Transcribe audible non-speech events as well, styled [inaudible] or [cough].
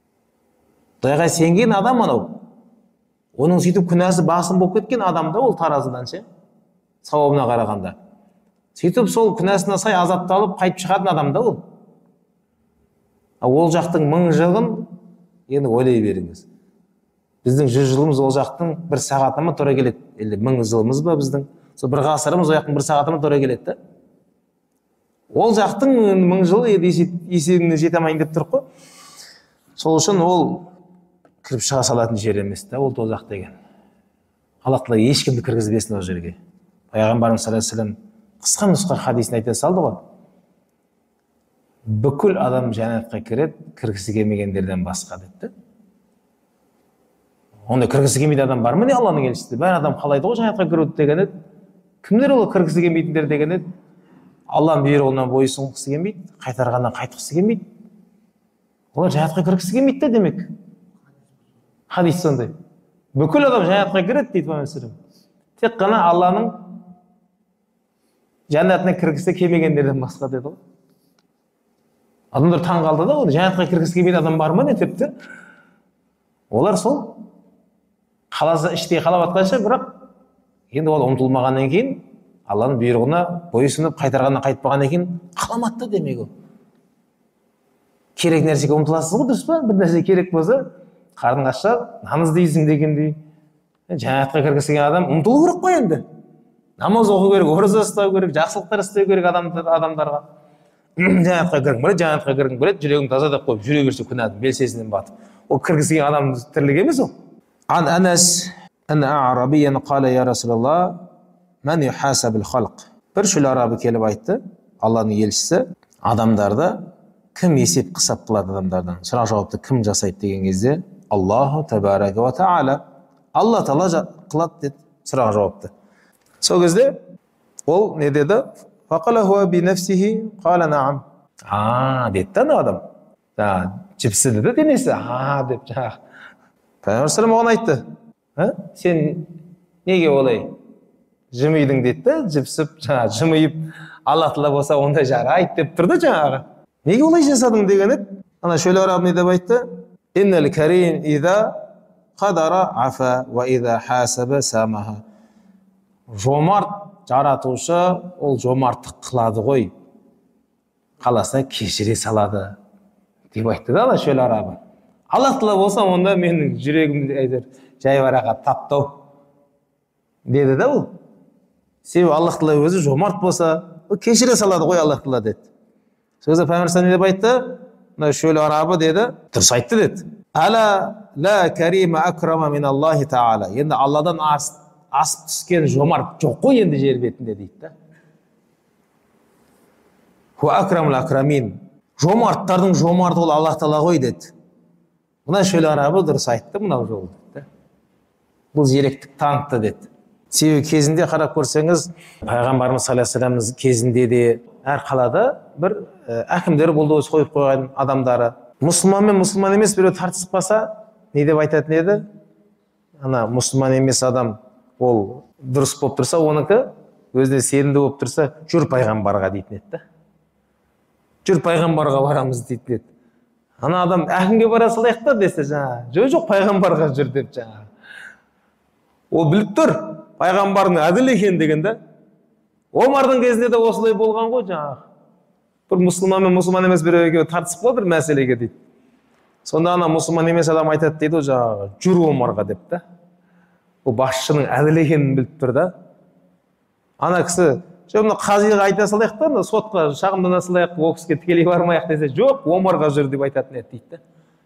Құдайға сенген адам анау. Оның сөйтіп күнәсі басым болып кеткен адам да ол таразыдан ше? Сауабына қарағанда. Сөйтіп сол күнәсіне сай азапталып қайтып шығатын адам да ол. Ол жақтың мың жылын енді ойлай беріңіз. Біздің жүз жылымыз ол жақтың бір сағатына ма тура келеді? Или мың жылымыз ба біздің? Сол бір ғасырымыз ол жақтың бір сағатына тура келеді да? Ол жақтың мың жылы есебіңе жете алмайын деп тұр ғой сол үшін ол кіріп шыға салатын жер емес та ол тозақ деген. Алла тағала ешкімді кіргізбесін ол жерге. Пайғамбарымыз саллаллаху алейhi вассалам қысқа нұсқа хадисін айта салды ғой. Бүкіл адам жәннатқа кіреді кіргісі келмегендерден басқа деді да онда кіргісі келмейтін адам бар ма не алланың елшісі? Бәрі адам қалайды ғой жәннатқа кіруді деген еді. Кімдер ол кіргісі келмейтіндер деген еді? Алланың бұйрығына бойұсынғысы келмейді қайтарғаннан қайтқысы келмейді. Олар жәннатқа кіргісі келмейді да демек. Хадис сондай бүкіл адам жәннатқа кіреді дейді пайғамбар тек қана алланың жәннатына кіргісі келмегендерден басқа деді ғой адамдар таң қалды да оны жәннатқа кіргісі келмейтін адам бар ма не тіпті олар сол қаласа іштей қалап жатқанша бірақ енді ол ұмтылмағаннан кейін алланың бұйрығына бойұсынып қайтарғаннан қайтпағаннан кейін қаламады да демек ол керек нәрсеге ұмтыласыз ғой дұрыс па бір нәрсе керек болса қарның ашса нан іздейсің дегендей жәннатқа кіргісі келген адам ұмтылу керек қой енді. Намаз оқу керек ораза ұстау керек жақсылықтар істеу керек адамдарға. [clears throat] Жәннатқа кіргім келеді жәннатқа кіргім келеді жүрегің таза деп қойып жүре берсе күнәдің белсесінен батып. Ол кіргісі келген адамның тірлігі емес ол. Шүл бір шөл арабы келіп айтты алланың елшісі адамдарды кім есеп қысап қылады адамдардан? Сұрақ жауапты кім жасайды? деген кезде аллаху тәбарака ва тағала алла тағала қылады деді сұрақ жауапты сол кезде ол не деді а деді да ана адам жаңағы жіпсіді да денесі а деп жаңағы пайғамбар оған айтты сен неге олай жымидың деді да жіпсіп жаңағы жымиып алла тағала болса ондай жарайды деп тұр да жаңағы неге олай жасадың деген еді ана шөл араб не деп айтты innal karim idza afa wa idza hasaba samaha жомарт жаратушы ол жомарттық қылады ғой. Қаласа кешіре салады деп айтты да ана шөл арабы. Аллах тағала болса онда менің жүрегімді әйтеуір жайбарақат таптау деді да ол. Себебі аллах тағала өзі жомарт болса ол кешіре салады ғой аллах тағала деді. Сол кезде пайғамбар не деп айтты? Мына шөл арабы деді дұрыс айтты деді әла ла карима акрама миналлахи тағала енді алладан асып түскен жомарт жоқ қой енді жер бетінде дейді да жомарттардың жомарты ол аллах тағала ғой деді мына шөл арабы дұрыс айтты мынау жолы деді бұл зеректік танытты деді себебі кезінде қарап көрсеңіз пайғамбарымыз саллаллаху алейхи кезінде де әр қалада бір әкімдер болды өзі қойып қойған адамдары. Мұсылман мен мұсылман емес біреу тартысып қалса не деп айтатын еді? Ана мұсылман емес адам ол дұрыс болып тұрса оныкі өзіне сенімді болып тұрса жүр пайғамбарға дейтін еді да. Жүр пайғамбарға барамыз дейтін еді. Ана адам әкімге бара салайық та десе жаңағы жоқ жоқ пайғамбарға жүр деп жаңағы. Ол біліп тұр пайғамбардың әділ екенін деген да. Омардың кезінде де осылай болған ғой жаңағы. Бір мұсылман мен мұсылман емес біреу екеуі тартысып қалды бір мәселеге дейді. Сонда ана мұсылман емес адам айтады дейді ғой жаңағы жүр омарға деп та. Ол басшының әділ екенін біліп тұр да. Ана кісі жоқ мына қазиға айта салайық та сотқа шағымдана салайық ол кісіге тікелей бармайық десе жоқ омарға жүр деп айтатын еді дейді да.